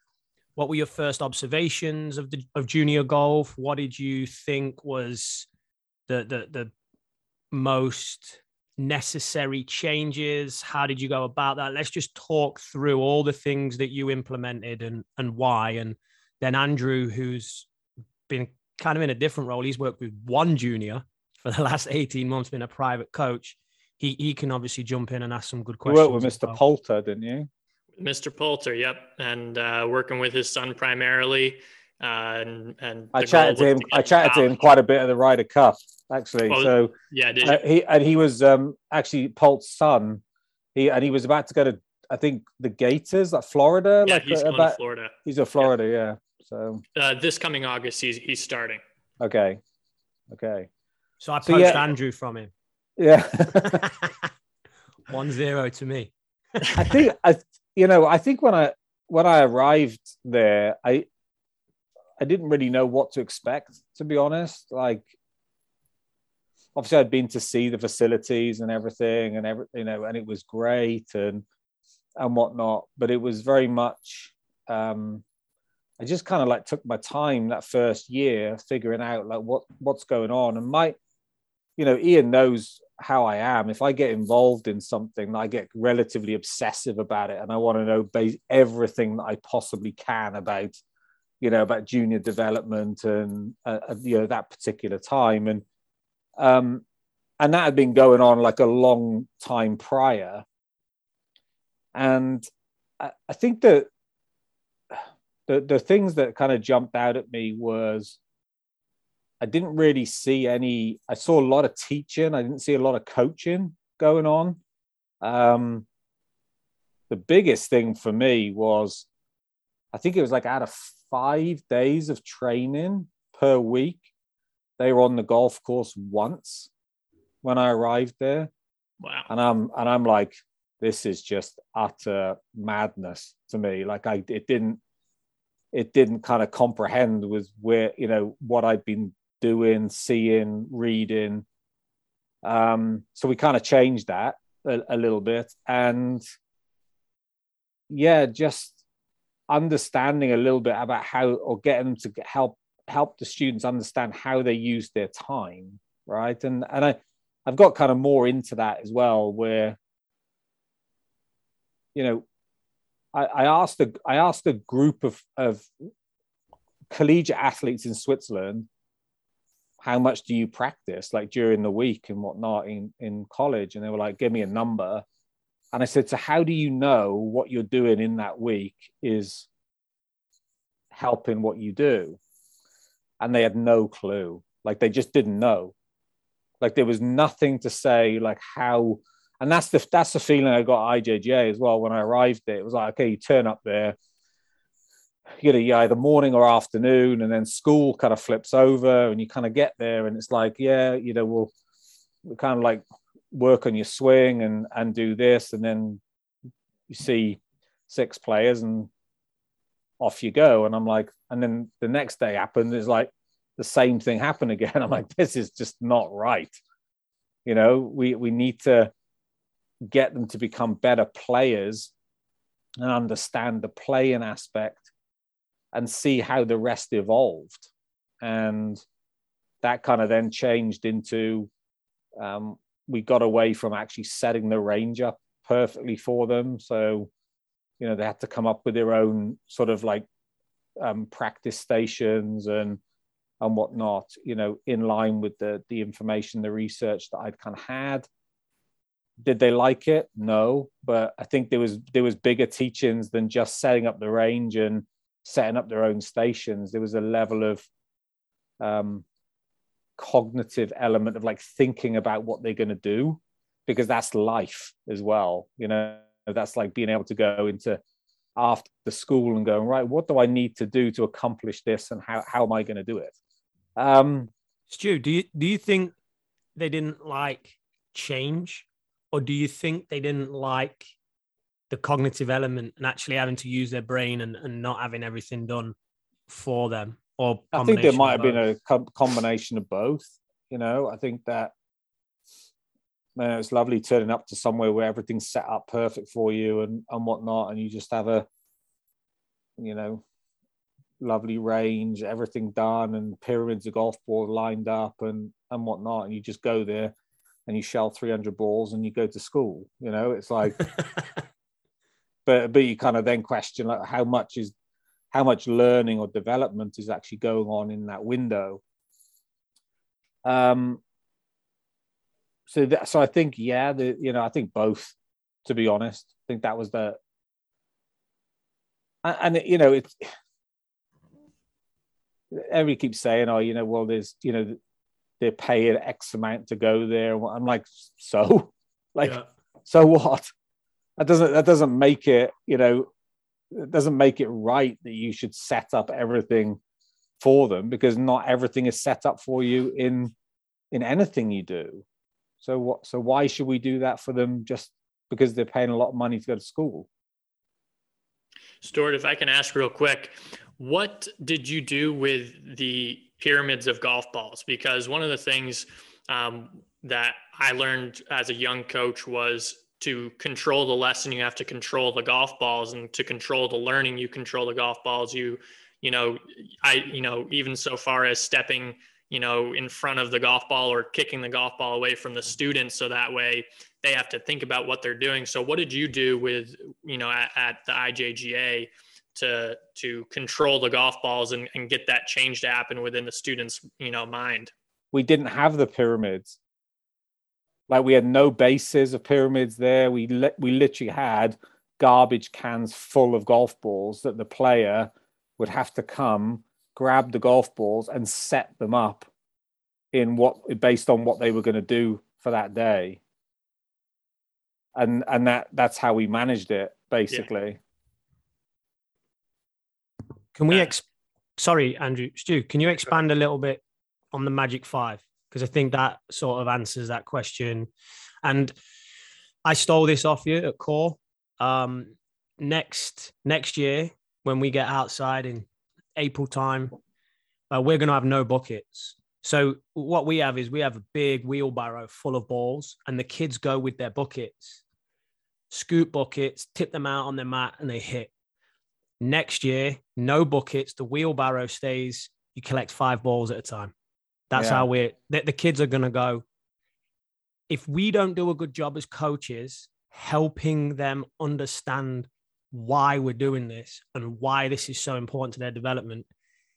What were your first observations of the of junior golf? What did you think was the the the most necessary changes? How did you go about that? Let's just talk through all the things that you implemented and and why. And then Andrew, who's been kind of in a different role, he's worked with one junior for the last 18 months, been a private coach. He he can obviously jump in and ask some good questions. You worked with Mr. Well. Poulter, didn't you? Mr. Poulter, yep, and uh, working with his son primarily. Uh, and, and I chatted to him. To I chatted to him quite a bit at the Ryder Cup, actually. Well, so yeah, uh, he and he was um, actually Polt's son. He and he was about to go to I think the Gators, like Florida. Yeah, like, he's uh, about, Florida. He's a Florida, yeah. yeah. So uh, this coming August, he's he's starting. Okay, okay. So I poached so, yeah. Andrew from him. Yeah, one zero to me. I think I, you know, I think when I when I arrived there, I I didn't really know what to expect, to be honest. Like, obviously, I'd been to see the facilities and everything, and every you know, and it was great and and whatnot. But it was very much. Um, I just kind of like took my time that first year figuring out like what what's going on, and my, you know, Ian knows how I am. If I get involved in something, I get relatively obsessive about it, and I want to know everything that I possibly can about you know about junior development and uh, uh, you know that particular time and um and that had been going on like a long time prior and i, I think that the the things that kind of jumped out at me was i didn't really see any i saw a lot of teaching i didn't see a lot of coaching going on um the biggest thing for me was i think it was like out of five days of training per week. They were on the golf course once when I arrived there. Wow. And I'm and I'm like, this is just utter madness to me. Like I it didn't it didn't kind of comprehend with where, you know, what I'd been doing, seeing, reading. Um, so we kind of changed that a, a little bit. And yeah, just understanding a little bit about how or getting them to help help the students understand how they use their time right? And and i i've got kind of more into that as well where you know i i asked a i asked a group of of collegiate athletes in switzerland how much do you practice like during the week and whatnot in in college? And they were like give me a number. And I said, So, how do you know what you're doing in that week is helping what you do? And they had no clue. Like, they just didn't know. Like, there was nothing to say, like, how. And that's the that's the feeling I got IJJ as well when I arrived there. It was like, okay, you turn up there, you know, you either morning or afternoon, and then school kind of flips over, and you kind of get there, and it's like, yeah, you know, we'll, we'll kind of like work on your swing and and do this and then you see six players and off you go. And i'm like and then the next day happened is like the same thing happened again. I'm like this is just not right. You know we we need to get them to become better players and understand the playing aspect and see how the rest evolved. And that kind of then changed into um, we got away from actually setting the range up perfectly for them. So, you know, they had to come up with their own sort of like um, practice stations and and whatnot. You know, in line with the the information, the research that I'd kind of had. Did they like it? No, but I think there was there was bigger teachings than just setting up the range and setting up their own stations. There was a level of um, cognitive element of like thinking about what they're going to do because that's life as well you know that's like being able to go into after the school and going right what do i need to do to accomplish this and how, how am i going to do it? Um stu do you do you think they didn't like change? Or do you think they didn't like the cognitive element and actually having to use their brain and, and not having everything done for them? Or I think there might have been a combination of both. You know, I think that it's lovely turning up to somewhere where everything's set up perfect for you and and whatnot, and you just have a, you know, lovely range, everything done, and pyramids of golf balls lined up and and whatnot, and you just go there and you shell 300 balls and you go to school. You know, it's like, but but you kind of then question like how much is how much learning or development is actually going on in that window. Um, so that, so I think yeah, the you know I think both. To be honest, I think that was the and, and you know it's everybody keeps saying oh you know well there's you know they're paying X amount to go there. I'm like so like yeah. so what? That doesn't that doesn't make it you know it doesn't make it right that you should set up everything for them because not everything is set up for you in in anything you do. So what so why should we do that for them just because they're paying a lot of money to go to school? Stuart, if I can ask real quick, what did you do with the pyramids of golf balls? Because one of the things um, that I learned as a young coach was to control the lesson you have to control the golf balls and to control the learning you control the golf balls you you know i you know even so far as stepping you know in front of the golf ball or kicking the golf ball away from the students so that way they have to think about what they're doing. So what did you do with you know at, at the ijga to to control the golf balls and, and get that change to happen within the students you know mind? We didn't have the pyramids. Like we had no bases of pyramids there. We li- we literally had garbage cans full of golf balls that the player would have to come grab the golf balls and set them up in what based on what they were going to do for that day and and that that's how we managed it basically yeah. can we ex- sorry andrew stu can you expand a little bit on the magic five because I think that sort of answers that question. And I stole this off you at core. Um, next next year, when we get outside in April time, uh, we're going to have no buckets. So what we have is we have a big wheelbarrow full of balls, and the kids go with their buckets, scoop buckets, tip them out on their mat, and they hit. Next year, no buckets. The wheelbarrow stays. You collect five balls at a time. That's yeah. how we're the, the kids are gonna go. If we don't do a good job as coaches helping them understand why we're doing this and why this is so important to their development,